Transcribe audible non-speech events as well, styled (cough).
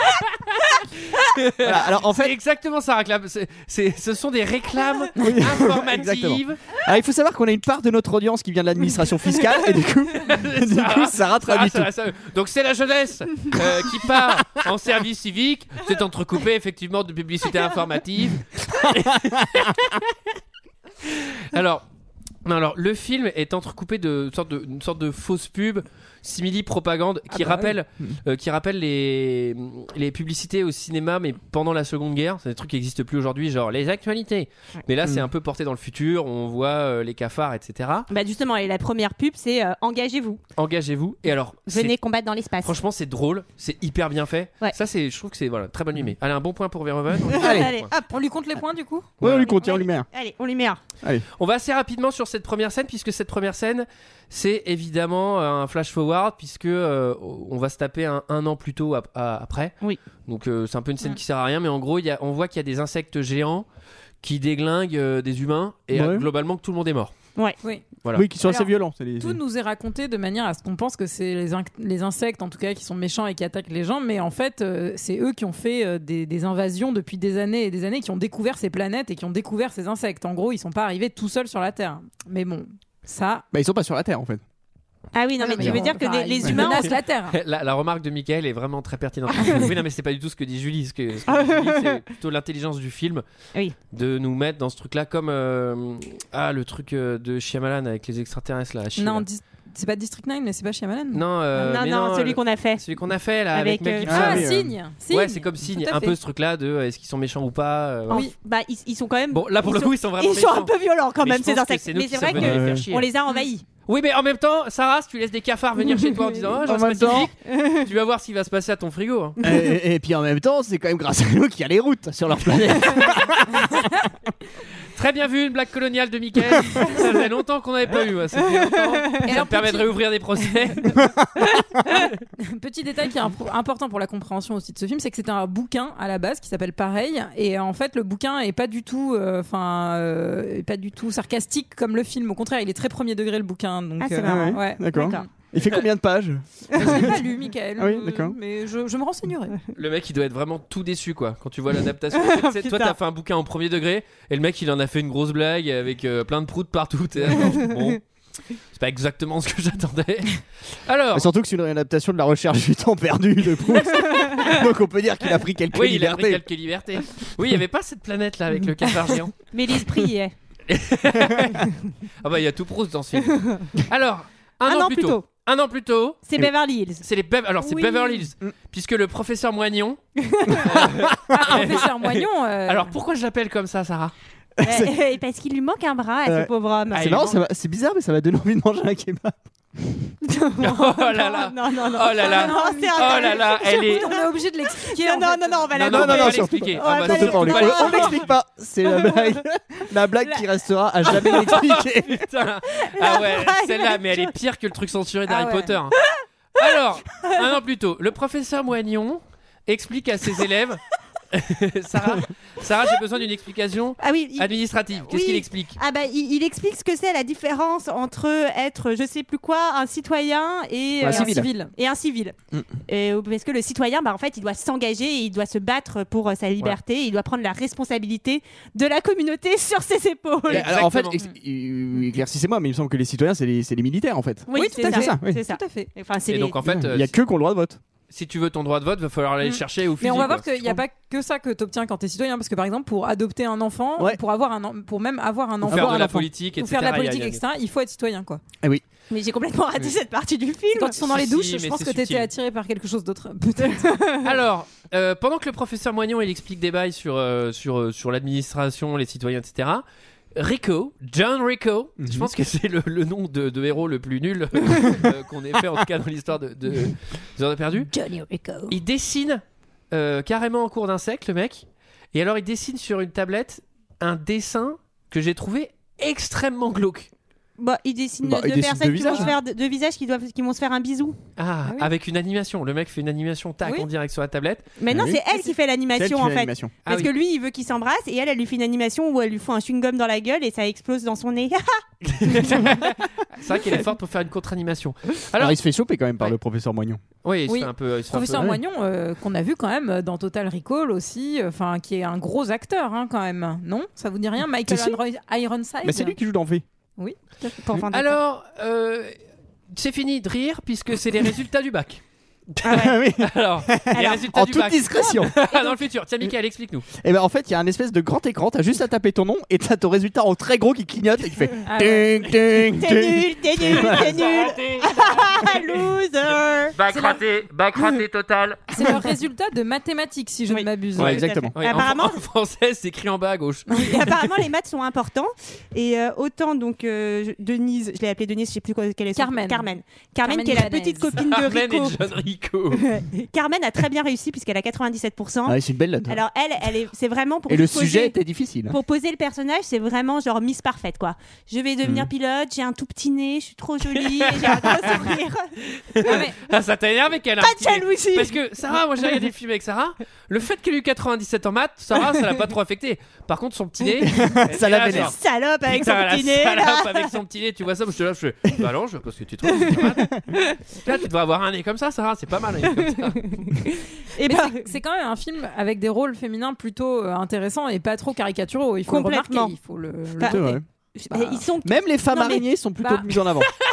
Voilà, Alors, en c'est fait, exactement ça, réclame. C'est- c'est- ce sont des réclames Oui. (laughs) informatives. Exactement. alors, Ah, il faut savoir qu'on a une part de notre audience qui vient de l'administration fiscale, et du coup, (laughs) C'est du ça. coup Sarah Ah, traduit tout. ça, ça. Donc c'est la jeunesse euh, qui part en service civique. C'est entrecoupé effectivement de publicité informative. (laughs) alors, non, alors le film est entrecoupé de une sorte de, une sorte de fausse pub. simili propagande qui Ah bah rappelle euh, qui rappelle les les publicités au cinéma mais pendant la Seconde Guerre c'est des trucs qui n'existent plus aujourd'hui genre les actualités mais là c'est un peu porté dans le futur on voit euh, les cafards etc Bah justement, et la première pub, c'est euh, engagez-vous, engagez-vous et alors c'est- venez combattre dans l'espace. franchement c'est drôle c'est hyper bien fait Ouais. Mm. ça c'est je trouve que c'est voilà très bonne humée allez un bon point pour Verhoeven Allez, Ouais. Ah, hop, On lui compte les points du coup Ouais, on lui contient, on lui met un. allez, on les met un. On va assez rapidement sur cette première scène puisque cette première scène c'est évidemment euh, un flash forward puisque euh, on va se taper un, un an plus tôt ap- à- après. Oui. Donc euh, c'est un peu une scène Mm. qui sert à rien mais en gros il y a- on voit qu'il y a des insectes géants qui déglinguent euh, des humains et Ouais. euh, globalement que tout le monde est mort. Oui. Voilà. Oui, qui sont assez Alors, violents. c'est les- Tout nous est raconté de manière à ce qu'on pense que c'est les, inc- les insectes, en tout cas, qui sont méchants et qui attaquent les gens, mais en fait, euh, c'est eux qui ont fait euh, des, des invasions depuis des années et des années, qui ont découvert ces planètes et qui ont découvert ces insectes. En gros, ils sont pas arrivés tout seuls sur la Terre. Mais bon, ça. Bah, ils sont pas sur la Terre en fait. Ah oui, non, mais tu veux dire que Enfin, les, les ils humains, menacent (laughs) la Terre. La, la remarque de Michael est vraiment très pertinente. oui, non, mais c'est pas du tout ce que dit Julie. Ce que, ce que dit Julie, (laughs) c'est plutôt l'intelligence du film Oui. de nous mettre dans ce truc-là, comme euh, ah le truc euh, de Shyamalan avec les extraterrestres là. à Chine. Non, dis- c'est pas District 9, mais c'est pas Shyamalan. Non, euh, non, mais non, celui euh, qu'on a fait. celui qu'on a fait là avec, Avec, Mel euh, Gibson. Ah, mais, euh, signe, ouais, Signe. c'est comme signe, Tout à un fait. peu ce truc là de euh, est-ce qu'ils sont méchants ou pas. euh, En- voilà. Bah, ils, ils sont quand même. Bon, là pour ils le sont- coup, ils sont vraiment Ils sont méchants. un peu violents quand Mais même je pense ces que insectes. c'est nous Mais qui c'est sommes vrai venus que les faire Ouais. chier. on les a envahis. (laughs) Oui, mais en même temps, Sarah, si tu laisses des cafards (laughs) venir chez toi en disant Ah, je En même reste pacifique, tu vas voir ce qui va se passer à ton frigo. hein. (laughs) et, puis en même temps, c'est quand même grâce à nous qu'il y a les routes sur leur planète. Très bien vu, une blague coloniale de (laughs) Michael. ça faisait longtemps qu'on n'avait pas eu. moi, Ça, fait longtemps. Et ça alors, me permettrait d'ouvrir des procès. Petit détail qui est impro- important pour la compréhension aussi de ce film, c'est que c'était un bouquin à la base qui s'appelle pareil, et euh, en fait le bouquin est pas du tout, euh, enfin, euh, pas du tout sarcastique comme le film. Au contraire, il est très premier degré le bouquin. Donc, Ah, c'est euh, marrant. ouais. D'accord. (laughs) Il fait combien de pages Je l'ai pas lu, Michael. Ah oui, euh, d'accord. Mais je, je me (laughs) renseignerai. Le mec, il doit être vraiment tout déçu quoi. Quand tu vois l'adaptation, Tu sais, toi, Putain. t'as fait un bouquin en premier degré et le mec, il en a fait une grosse blague avec euh, plein de proutes partout. T'es là, genre, bon, c'est pas exactement ce que j'attendais. Alors, Bah, Surtout que c'est une adaptation de la recherche du temps perdu (laughs) de Proust. Donc on peut dire qu'il a pris quelques Oui, il a libertés. pris quelques libertés. Oui, il n'y avait pas cette planète là avec le cafard géant. Mais l'esprit y est. Ah bah il y a tout Proust dans ce film. Alors, un, an, plus tôt. Un an plus tôt, C'est (laughs) Beverly Hills. c'est les Bev- alors c'est Oui. Beverly Hills, puisque le professeur Moignon. Ah, professeur Moignon. euh, Alors pourquoi je l'appelle comme ça, (laughs) Sarah Ouais, et Eh, parce qu'il lui manque un bras à Ouais. ce pauvre homme. Ah, C'est marrant, ça va- c'est bizarre, mais ça va donner envie de manger un kebab. Oh là là, Non, non, non. oh là là, Non, c'est oh un- là là, elle est. on est obligé de l'expliquer. Non, en non, fait. non, non, on va la non, non, on peut non, pas surtout l'expliquer. pas. Ah Ouais, bah, pas surtout on les- pas non. l'expliquer. on l'explique pas. (laughs) C'est la blague, la blague qui restera à jamais expliquée. Putain. Ah ouais, vraie celle-là, mais elle est pire que le truc censuré d'Harry Ah ouais. (laughs) Potter. hein. Alors, un an plus tôt, le professeur Moignon explique à ses élèves. (laughs) Sarah, Sarah j'ai besoin d'une explication Ah oui, il- administrative. Qu'est-ce Oui. qu'il explique Ah bah, il, il explique ce que c'est la différence entre être, je sais plus quoi, un citoyen Ouais, et, euh, Et un Civil. civil. et un civil. Mm. Et, euh, parce que le citoyen, bah, en fait, il doit s'engager, et il doit se battre pour euh, sa liberté, il doit prendre la responsabilité de la communauté (laughs) sur ses épaules. Et- Alors en fait, Exactement. ex- euh, éclaircissez-moi, mais il me semble que les citoyens, c'est les, c'est les militaires en fait. Oui, Oui, tout c'est à ça. fait. oui. C'est ça. Tout à fait. Enfin, c'est Et les- donc en fait, il euh, n'y a que qu'on le droit de vote. si tu veux ton droit de vote, va falloir aller le Mm. chercher au fusil. Mais on va quoi. voir qu'il n'y a pas que ça que tu obtiens quand tu es citoyen, parce que par exemple, pour adopter un enfant, Ouais. pour, avoir un, en- pour même avoir un Ou enfant, faire de un la enfant, politique, ou etc. faire de la il y a- politique, il y a- etc., il faut être citoyen. quoi. Eh Mais j'ai complètement raté Oui. cette partie du Et film. quand ils sont dans les Si, douches, mais je pense c'est que t'étais subtil. attiré par quelque (laughs) chose d'autre. Peut-être. Alors, euh, pendant que le professeur Moignon il explique des bails sur, euh, sur, euh, sur l'administration, les citoyens, etc., Rico, John Rico, Mhm. je pense que c'est le, le nom de, de héros le plus nul (laughs) euh, qu'on ait fait en tout cas dans l'histoire de, de, des Heures de Perdu. Johnny Rico. Il dessine euh, carrément en cours d'un siècle, le mec, et alors il dessine sur une tablette un dessin que j'ai trouvé extrêmement glauque. Bah, il dessine Bah, il deux dessine personnes deux qui vont visages. se faire deux visages qui doivent qui vont se faire un bisou. Ah, Ah oui. avec une animation. Le mec fait une animation, tac, Oui. en direct sur la tablette. Mais non, Oui. c'est elle qui fait C'est elle qui l'animation fait en fait. l'animation. Ah Parce oui. que lui, il veut qu'il s'embrasse et elle, elle lui fait une animation où elle lui fout un chewing-gum dans la gueule et ça explose dans son nez. C'est vrai qu'elle (laughs) est forte pour faire une contre-animation. Alors- Alors, il se fait choper quand même par Ouais. le professeur Moignon. Oui, il se Oui. fait un peu. il se fait un peu- Professeur ouais. Moignon, euh, qu'on a vu quand même euh, dans Total Recall aussi, euh, enfin qui est un gros acteur hein, quand même. Non Ça vous dit rien Michael Si, si. Iron- Ironside Ah, Mais c'est lui qui joue dans V. Pour vendre. Alors, euh, c'est fini de rire puisque (laughs) c'est les résultats du bac. (laughs) Oui. Alors, les Alors, résultats En Ah, du toute bac discrétion. (laughs) dans le futur. Tiens, Michael, explique-nous. Et ben en fait, il y a un espèce de grand écran, t'as juste à taper ton nom et t'as ton résultat (laughs) en très gros qui clignote et qui fait Ah ouais. (laughs) ding ding T'es ding. nul, t'es nul, t'es nul. (laughs) Loser Bac C'est la- raté, bac raté total. C'est le résultat de mathématiques, si je Oui. ne m'abuse. Ouais, exactement. Oui, en- (laughs) Apparemment- en, français, c'est écrit en bas à gauche. Et (laughs) apparemment, les maths sont importants. Et euh, autant, donc, euh, je- Denise, je l'ai appelée Denise, je sais plus quoi- quelle est son- Carmen. Carmen. Carmen, Carmen qui est la Ibanez. petite (laughs) copine de Carmen et Rico. John Rico. (laughs) Carmen a très bien réussi puisqu'elle a 97%. Ah, c'est une belle note. Hein Alors, elle, elle est, c'est vraiment pour Et le poser- sujet était difficile. Pour poser le personnage, c'est vraiment genre Miss Parfaite, quoi. Je vais devenir pilote, j'ai un tout petit nez, je suis trop jolie, et j'ai un gros sourire. (laughs) Ah, mais Ah, ça t'a énervé qu'elle a un Pas de petit nez. jalousie Parce que Sarah, moi j'ai regardé le film avec Sarah. Le fait qu'elle ait eu 97 en maths, Sarah, ça l'a pas trop affecté. Par contre, son petit nez, (laughs) Ça elle la est là, vénère. genre, Salope avec son Putain, la petit nez, là. salope avec son petit nez, tu vois ça, moi, je te lâche, je fais Bah non, je parce que tu te trompes. c'est pas mal. (laughs) Là, tu devrais avoir un nez comme ça, Sarah, c'est pas mal. un nez comme ça. Mais Et ben, c'est- c'est quand même un film avec des rôles féminins plutôt euh, intéressants et pas trop caricaturaux. Il faut Complètement. le remarquer, il faut le, le Bah, C'est noter. vrai. et ils sont Même les femmes Non, mais- araignées sont plutôt Bah. mises en avant.